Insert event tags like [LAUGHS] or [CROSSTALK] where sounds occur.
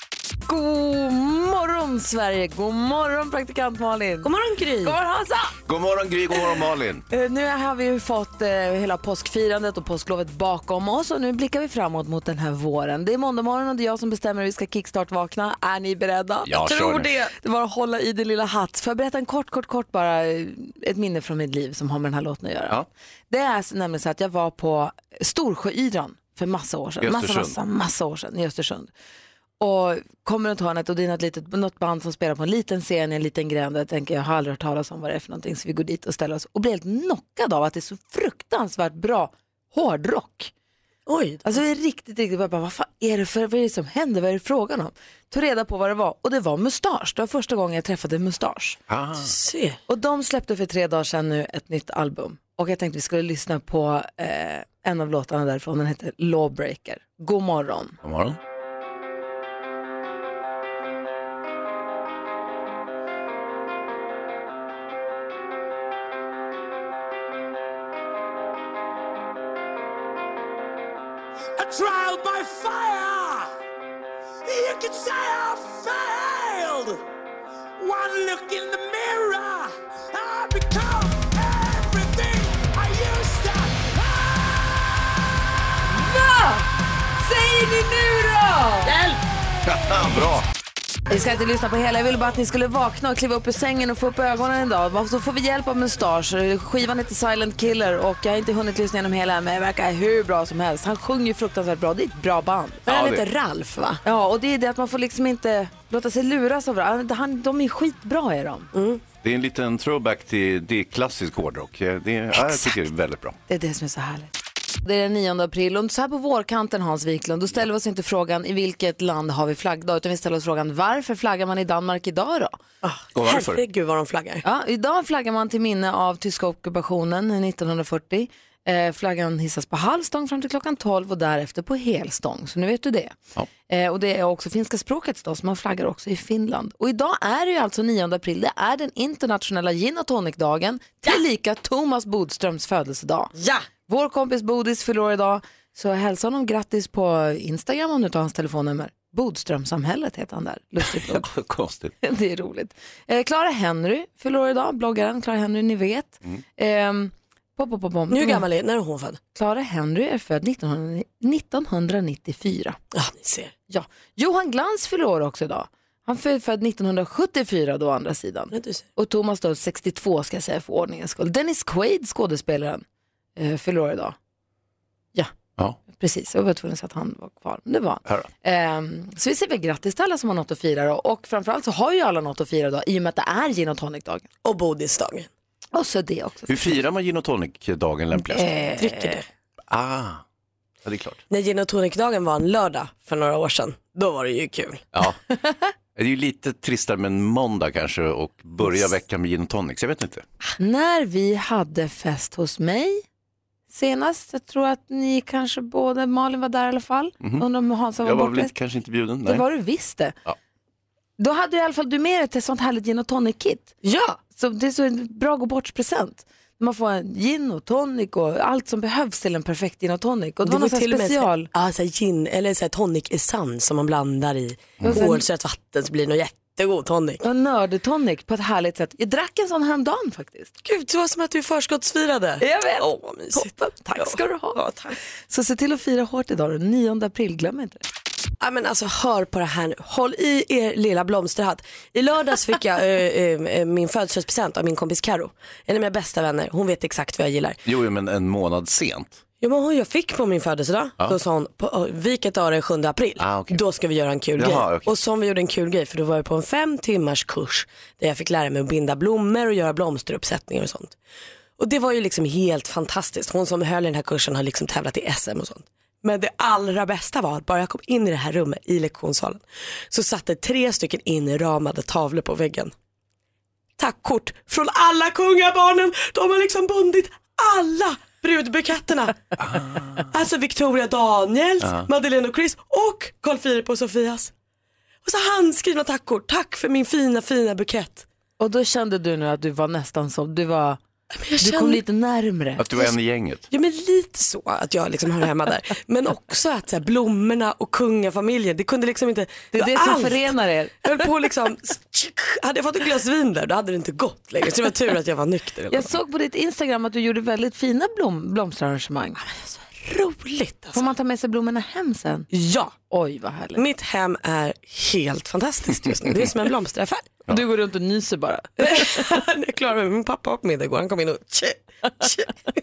God morgon Sverige, god morgon praktikant Malin. God morgon Gry. God morgon Alltså! Hansa. God morgon Gry, god morgon Malin. Eh, Nu har vi ju fått eh, hela påskfirandet och påsklovet bakom oss och nu blickar vi framåt mot den här våren. Det är måndag morgon och det är jag som bestämmer hur vi ska kickstart-vakna. Är ni beredda? Ja, Jag tror kör nu. det. Det var att hålla i din lilla hatt. Får jag berätta en kort, kort, kort bara eh, ett minne från mitt liv som har med den här låten att göra. Ja. Det är alltså nämligen så att jag var på Storsjöyran för massa år I sedan. Massa, Östersund. massa, massa år sedan i Östersund. Och kommer runt hörnet och det är något, litet, något band som spelar på en liten scen i en liten gränd och jag tänker jag har aldrig hört talas om vad det är för någonting så vi går dit och ställer oss och blir helt knockad av att det är så fruktansvärt bra hårdrock. Oj. Alltså det är riktigt, riktigt jag bara, vad fan är det för, vad är det som händer, vad är det frågan om? Tog reda på vad det var och det var mustasch, det var första gången jag träffade mustasch. Ah. Och de släppte för tre dagar sedan nu ett nytt album. Och jag tänkte vi skulle lyssna på eh, en av låtarna därifrån, den heter Lawbreaker. God morgon. God morgon. a trial by fire. You could say I failed. One look in the mirror, I become everything I used to. Ah! Säger ni nu då? [LAUGHS] Bra. Vi ska inte lyssna på hela, jag ville bara att ni skulle vakna och kliva upp ur sängen och få upp ögonen en dag. Så får vi hjälp av Mustasch. Skivan heter Silent Killer och jag har inte hunnit lyssna igenom hela men det verkar hur bra som helst. Han sjunger ju fruktansvärt bra, det är ett bra band. Ja, Han det- heter Ralf va? Ja, och det är det att man får liksom inte låta sig luras av varandra. Han, de är skitbra är de. Mm. Det är en liten throwback till det är klassisk hårdrock. Eh, Det är, ja, jag tycker det är väldigt bra. Det är det som är så härligt. Det är den 9 april och så här på vårkanten Hans Wiklund, då ställer vi oss inte frågan i vilket land har vi flaggdag utan vi ställer oss frågan varför flaggar man i Danmark idag då? Och varför? Herregud vad de flaggar. Ja, idag flaggar man till minne av tyska ockupationen 1940. Eh, flaggan hissas på halv stång fram till klockan 12 och därefter på hel stång, så nu vet du det. Ja. Eh, och det är också finska språkets dag, så man flaggar också i Finland. Och idag är det ju alltså 9 april, det är den internationella gin och tonic-dagen, tillika Thomas Bodströms födelsedag. Ja! Vår kompis Bodis förlorar idag, så hälsa honom grattis på Instagram om du tar hans telefonnummer. Bodströmsamhället heter han där, lustigt [LAUGHS] nog. Konstigt. [LAUGHS] Det är roligt. Eh, Clara Henry förlorar idag, bloggaren Clara Henry, ni vet. Ehm, pop, pop, pop, pop. Nu hur gammal är När är hon född? Clara Henry är född 1900 1994. Ja, ni ser. Ja. Johan Glans förlorar också idag. Han är född 1974 då, å andra sidan. Ja, du ser. Och Thomas då 62 ska jag säga för ordningens skull. Dennis Quaid, skådespelaren, eh, förlorar idag. Ja, Ja. precis. Jag var tvungen att säga att han var kvar. Men det var han. Här då. Ehm, så vi säger väl grattis till alla som har något att fira då. Och framförallt så har ju alla något att fira då i och med att det är gin och tonic-dagen. Och Bodisdagen. Och så det också. Hur firar man gin och tonic-dagen lämpligast? Eh, Dricker det. Ah, ja, det är klart. När gin och tonic-dagen var en lördag för några år sedan, då var det ju kul. [LAUGHS] Ja. Det är ju lite tristare med en måndag kanske och börja veckan med gin och tonic. så Jag vet inte. När vi hade fest hos mig senast, jag tror att ni kanske båda, Malin var där i alla fall. Undrar om Hansa var Mhm. Jag var väl bortrest. inte, kanske inte bjuden. Det Nej. var du visst det. Ja. Då hade du i alla fall du med dig ett sånt härligt gin och tonic-kit. Ja! Så det är så en bra gå bort-present. Man får en gin och tonic och allt som behövs till en perfekt gin och tonic. Och det, var någon sån och med special. så här, ja, så här gin, eller så här tonic essens som man blandar i sen- kolsyrat vatten så blir det någon jättegod tonic. Och nördtonic på ett härligt sätt. Jag drack en sån häromdagen faktiskt. Gud, det var som att du förskottsfirade. Jag vet. Åh, vad mysigt. Toppen. Tack ska du ha. Ja, tack. Så se till att fira hårt idag den 9 april, glöm inte det. Ja, men alltså, hör på det här nu. Håll i er lilla blomsterhatt. I lördags fick jag eh, eh, eh, min födelsedagspresent av min kompis Karo. En av mina bästa vänner. Hon vet exakt vad jag gillar. Jo, jo, men en månad sent. Jo, men hon jag fick på min födelsedag. Då sa hon, på, oh, vilket dag är det 7 april? Ah, okej. Då ska vi göra en kul Jaha, grej. okej. Och som vi gjorde en kul grej, för då var jag på en fem timmars kurs där jag fick lära mig att binda blommor och göra blomsteruppsättningar och sånt. Och det var ju liksom helt fantastiskt. Hon som höll i den här kursen har liksom tävlat i SM och sånt. Men det allra bästa var att bara jag kom in i det här rummet i lektionssalen så satt det tre stycken inramade tavlor på väggen. Tackkort från alla kungabarnen. De har liksom bundit alla brudbuketterna. Ah. Alltså Victoria Daniels, Madeleine och Chris och Carl Philip och Sofias. Och så handskrivna tackkort. Tack för min fina fina bukett. Och då kände du nu att du var nästan som, du var jag Du kom känner- lite närmre. Att du var en i gänget. Ja men lite så att jag liksom hör hemma där. Men också att så här, blommorna och kungafamiljen, det kunde liksom inte... Det är det som förenar er. Jag höll på liksom, hade jag fått ett glas vin där då hade det inte gått längre. Så det var tur att jag var nykter. i alla Jag fall. såg på ditt Instagram att du gjorde väldigt fina blom, blomsterarrangemang. Roligt Får alltså. man ta med sig blommorna hem sen? Ja, Oj, vad härligt. mitt hem är helt fantastiskt just nu. Det är som en blomsteraffär. Du går runt och nyser bara. [LAUGHS] jag klarar mig. Min pappa var på middag igår, han kom in och tje, tje.